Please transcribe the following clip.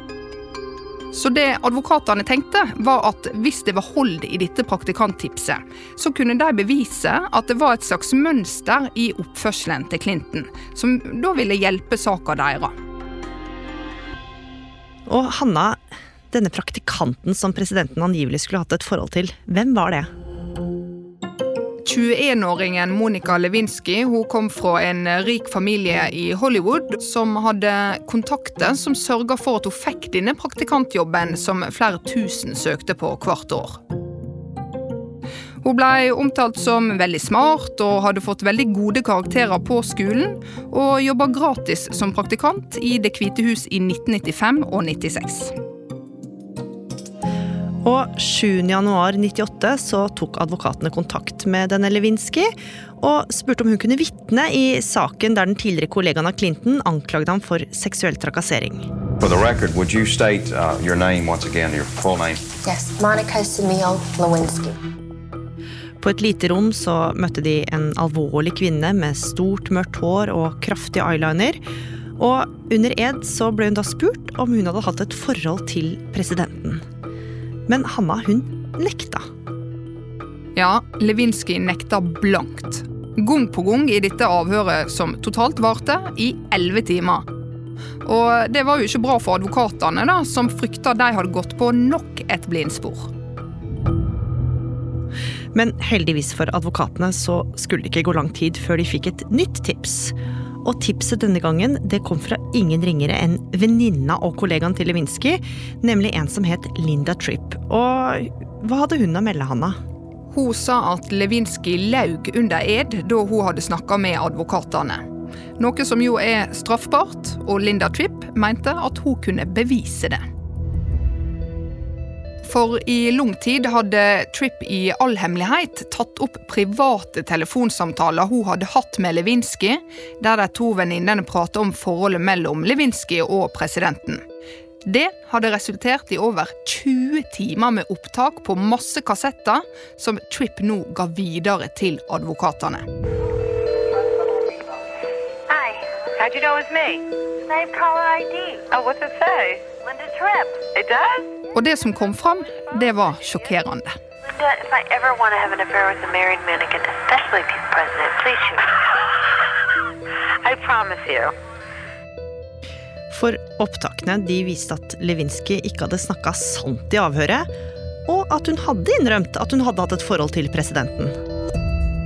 Så det advokatene tenkte, var at hvis det var hold i dette praktikanttipset, så kunne de bevise at det var et slags mønster i oppførselen til Clinton, som da ville hjelpe saka deres. Og Hanna, denne praktikanten som presidenten angivelig skulle hatt et forhold til, hvem var det? 21-åringen Monica Lewinsky hun kom fra en rik familie i Hollywood som hadde kontakter som sørga for at hun fikk denne praktikantjobben som flere tusen søkte på hvert år. Hun ble omtalt som veldig smart og hadde fått veldig gode karakterer på skolen, og jobba gratis som praktikant i Det hvite hus i 1995 og 96. Og 7.1.98 så tok advokatene kontakt med denne Lewinsky og spurte om hun kunne vitne i saken der den tidligere kollegaen av Clinton anklagde ham for seksuell trakassering. For the record, would you state uh, your name once again, your full name? Yes, Monica Simil Lewinsky. På et lite rom så møtte de en alvorlig kvinne med stort, mørkt hår og kraftig eyeliner. Og under ed så ble hun da spurt om hun hadde hatt et forhold til presidenten. Men Hanna, hun nekta. Ja, Lewinsky nekta blankt. Gang på gang i dette avhøret, som totalt varte i elleve timer. Og det var jo ikke bra for advokatene, da, som frykta de hadde gått på nok et blindspor. Men heldigvis for advokatene så skulle det ikke gå lang tid før de fikk et nytt tips. Og tipset denne gangen det kom fra ingen ringere enn venninna og kollegaen til Lewinsky, nemlig en som het Linda Tripp. Og hva hadde hun å melde, Hanna? Hun sa at Lewinsky laug under ed da hun hadde snakka med advokatene. Noe som jo er straffbart, og Linda Tripp mente at hun kunne bevise det. For i lang tid hadde Tripp i all hemmelighet tatt opp private telefonsamtaler hun hadde hatt med Lewinsky, der de to venninnene pratet om forholdet mellom Lewinsky og presidenten. Det hadde resultert i over 20 timer med opptak på masse kassetter, som Tripp nå ga videre til advokatene. Hi, how'd you know it was me? Have caller ID. Oh, what's it say? Og det som kom fram, det var sjokkerende. For opptakene de viste at Lewinsky ikke hadde snakka sant i avhøret, og at hun hadde innrømt at hun hadde hatt et forhold til presidenten.